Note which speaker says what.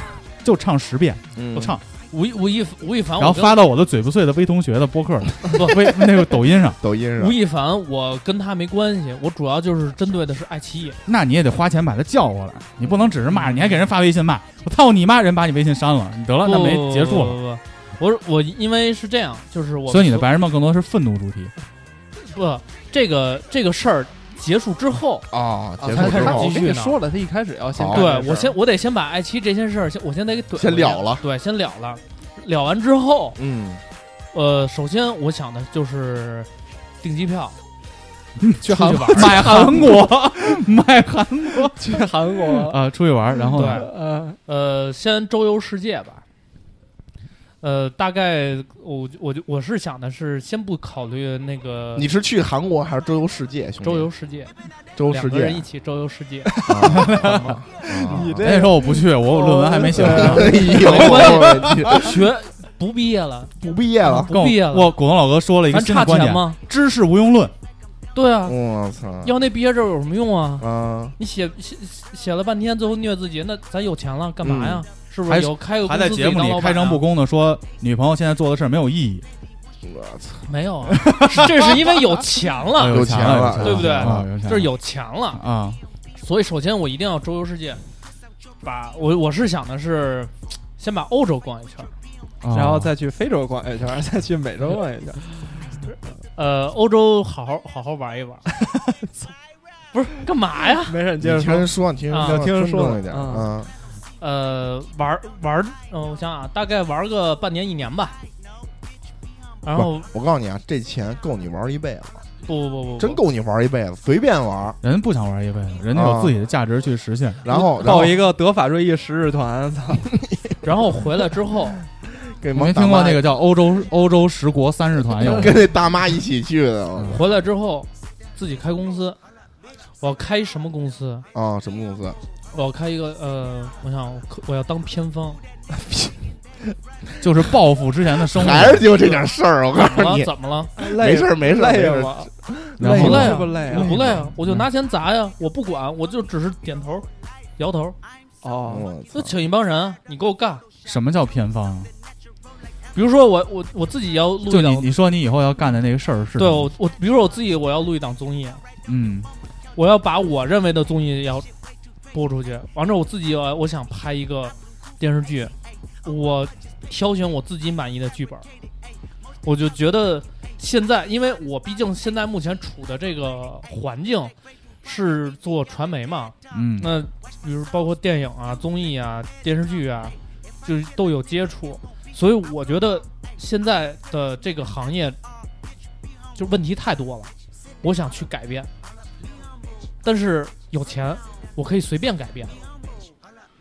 Speaker 1: 就唱十遍，
Speaker 2: 嗯
Speaker 1: 不，唱，
Speaker 3: 吴亦吴亦吴亦凡，
Speaker 1: 然后
Speaker 3: 啊我跟
Speaker 1: 发到我的嘴不碎的微同学的播客 里，
Speaker 3: 不
Speaker 1: 微那个抖音上，
Speaker 2: 抖音
Speaker 3: 吴
Speaker 2: 上，
Speaker 3: 亦凡，我跟他没关系，我主要就是针对的是爱奇艺。
Speaker 1: 那你也得花钱把他叫过来，你不能只是骂，你还给人发微信骂，我操你妈，人把你微信删了，你得啊了，那没
Speaker 3: 不
Speaker 1: 结束了。
Speaker 3: 不不不，我我因为是这样，就是我
Speaker 1: 所以你的白日梦更多是愤怒主题，
Speaker 3: 不这个这个事儿结束之后，
Speaker 2: 啊，结
Speaker 4: 他
Speaker 2: 束
Speaker 3: 开
Speaker 2: 之
Speaker 3: 始
Speaker 2: 后
Speaker 3: 继续
Speaker 4: 我哎跟你
Speaker 3: 呢
Speaker 4: 说了，他一开始要哦先
Speaker 2: 好
Speaker 1: 哦
Speaker 4: 干
Speaker 3: 对
Speaker 4: 这事儿
Speaker 3: 我先我得先把爱奇艺这些事儿，先我先得给怼
Speaker 2: 先
Speaker 3: 回去
Speaker 2: 了了
Speaker 3: 对，先了了，了完之后，
Speaker 2: 嗯，
Speaker 3: 呃，首先我想的就是订机票，
Speaker 1: 去
Speaker 3: 韩国
Speaker 1: 买韩国，买韩
Speaker 4: 去韩国，
Speaker 1: 啊，出去玩，然后呢
Speaker 3: 对
Speaker 4: 呃，
Speaker 3: 呃，先周游世界吧。呃，大概我我就我是想的是，先不考虑那个
Speaker 2: 你是去韩国还是周游世界，兄弟？
Speaker 3: 周游世界，
Speaker 2: 周游
Speaker 3: 两
Speaker 2: 世
Speaker 1: 啊
Speaker 3: 个人一
Speaker 2: 界，
Speaker 3: 起周游世界，
Speaker 2: 啊啊
Speaker 4: 你
Speaker 1: 那
Speaker 4: 这
Speaker 1: 时候我不去，我论文还没写完呢。
Speaker 2: 哎呦，我
Speaker 3: 学不毕业了，
Speaker 2: 不毕业了，
Speaker 3: 不
Speaker 1: 啊跟
Speaker 3: 毕业
Speaker 1: 我
Speaker 3: 了
Speaker 1: 我古龙老哥说了一个
Speaker 3: 咱
Speaker 1: 新的
Speaker 3: 差
Speaker 1: 观
Speaker 3: 钱
Speaker 1: 点：
Speaker 3: 吗？
Speaker 1: 知识无用论。
Speaker 3: 对啊，
Speaker 2: 我操，
Speaker 3: 要那毕业证有什么用啊？
Speaker 2: 啊，
Speaker 3: 你写写写写了半天，最后虐自己，那咱有钱了干嘛呀？是是不
Speaker 1: 嗯还
Speaker 3: 是有开个
Speaker 1: 还
Speaker 3: 公
Speaker 1: 在
Speaker 3: 司
Speaker 1: 节
Speaker 3: 自己
Speaker 1: 目
Speaker 3: 当
Speaker 1: 里
Speaker 3: 老板
Speaker 1: 开诚
Speaker 3: 啊
Speaker 1: 布公的说，女朋友现在做的事儿没有意义，
Speaker 2: 我操，
Speaker 3: 没有啊，是这是因为有钱
Speaker 1: 哎
Speaker 3: 了，
Speaker 1: 呦
Speaker 2: 有
Speaker 1: 钱
Speaker 2: 钱了
Speaker 1: 了，
Speaker 3: 啊对不对
Speaker 1: 啊，有钱
Speaker 3: 就是有钱了，
Speaker 1: 啊，
Speaker 3: 所以首先我一定要周游世界，把我我是想的是先把欧洲逛一圈儿，
Speaker 1: 啊
Speaker 4: 然后再去非洲逛一圈， 再去美洲逛一圈。
Speaker 3: 呃，欧洲好好好好玩一玩，不是干嘛呀？
Speaker 4: 没事，你
Speaker 2: 你
Speaker 4: 接着
Speaker 2: 听
Speaker 4: 说。
Speaker 2: 人说，你听人
Speaker 3: 啊
Speaker 2: 说，
Speaker 4: 听人
Speaker 2: 尊
Speaker 4: 说
Speaker 2: 重一点
Speaker 4: 嗯
Speaker 2: 啊。
Speaker 3: 呃，玩玩，嗯、我想想啊，大概玩个半年一年吧。然后
Speaker 2: 我告诉你啊，这钱够你玩一辈子，
Speaker 3: 不不不不，
Speaker 2: 真够你玩一辈子，随便玩。
Speaker 1: 人不想玩一辈子，人家有自己的价值去实现。
Speaker 2: 然后，然后
Speaker 4: 报一个德法瑞意十日团，操，
Speaker 3: 然后回来之后，
Speaker 2: 给
Speaker 1: 你
Speaker 2: 蒙
Speaker 1: 没
Speaker 2: 大
Speaker 1: 听过
Speaker 2: 妈
Speaker 1: 那个叫欧洲欧洲十国三日团有吗
Speaker 2: 跟那大妈一起去的我
Speaker 3: 回来之后自己开公司。我要开什么公司？
Speaker 2: 操啊？什么公司？
Speaker 3: 我要开一个呃，我想我可我要当偏方，
Speaker 1: 就是报复之前的生活，
Speaker 2: 还是就这点事儿，我告
Speaker 3: 怎么了？
Speaker 2: 诉你，呃
Speaker 3: 怎么了？
Speaker 2: 没事儿没事儿没
Speaker 4: 累
Speaker 2: 事
Speaker 4: 呀
Speaker 2: 儿，
Speaker 4: 我，
Speaker 1: 然
Speaker 4: 累
Speaker 1: 后
Speaker 3: 不累
Speaker 1: 呢
Speaker 3: 啊我
Speaker 4: 是不累啊？
Speaker 3: 不累啊，
Speaker 1: 嗯
Speaker 3: 我就拿钱砸呀，我不管，我就只是点头、摇头。
Speaker 4: 哦，
Speaker 2: 我
Speaker 3: 就
Speaker 2: 操
Speaker 3: 请一帮人啊，你给我干。
Speaker 1: 什么叫偏方啊？
Speaker 3: 比如说我我我自己要录
Speaker 1: 就
Speaker 3: 一
Speaker 1: 你
Speaker 3: 档，
Speaker 1: 你说你以后要干的那个事儿是什
Speaker 3: 对
Speaker 1: 么
Speaker 3: 我我比如说我自己我要录一档综艺，
Speaker 1: 嗯
Speaker 3: 我要把我认为的综艺要播出去。完之后我自己我我想拍一个电视剧，我挑选我自己满意的剧本，我就觉得现在，因为我毕竟现在目前处的这个环境是做传媒嘛，
Speaker 1: 嗯
Speaker 3: 那比如包括电影啊、综艺啊、电视剧啊，就是都有接触，所以我觉得现在的这个行业就问题太多了，我想去改变，但是有钱我可以随便改变，